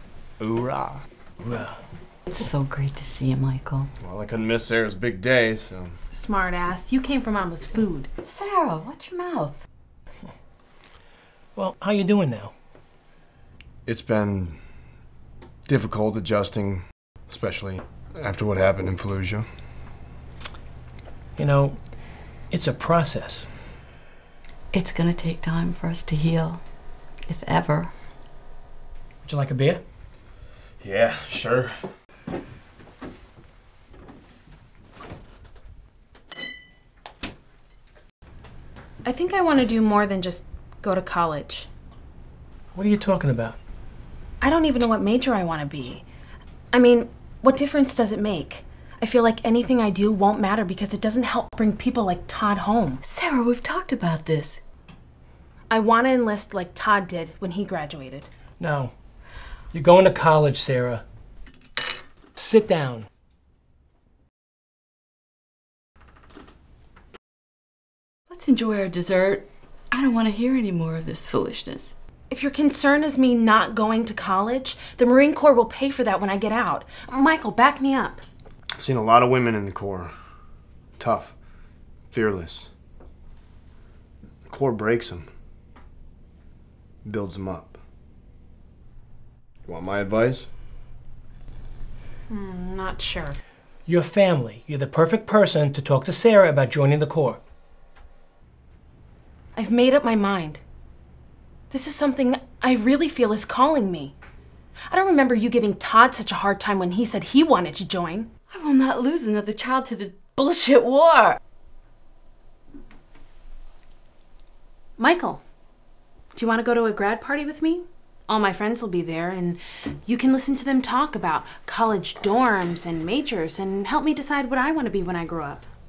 Hoorah. Well, It's so great to see you, Michael. Well, I couldn't miss Sarah's big day, so. Smart ass. You came for Mama's food. Sarah, watch your mouth. well, how you doing now? It's been difficult adjusting, especially after what happened in Fallujah. You know, it's a process. It's gonna take time for us to heal, if ever. Would you like a beer? Yeah, sure. I think I want to do more than just go to college. What are you talking about? I don't even know what major I want to be. I mean, what difference does it make? I feel like anything I do won't matter because it doesn't help bring people like Todd home. Sarah, we've talked about this. I want to enlist like Todd did when he graduated. No. You're going to college, Sarah. Sit down. Let's enjoy our dessert. I don't want to hear any more of this foolishness. If your concern is me not going to college, the Marine Corps will pay for that when I get out. Michael, back me up. I've seen a lot of women in the Corps. Tough, fearless. The Corps breaks them, builds them up. You want my advice? I'm not sure. Your family. You're the perfect person to talk to Sarah about joining the Corps. I've made up my mind. This is something I really feel is calling me. I don't remember you giving Todd such a hard time when he said he wanted to join. I will not lose another child to this bullshit war. Michael, do you want to go to a grad party with me? All my friends will be there, and you can listen to them talk about college dorms and majors and help me decide what I want to be when I grow up.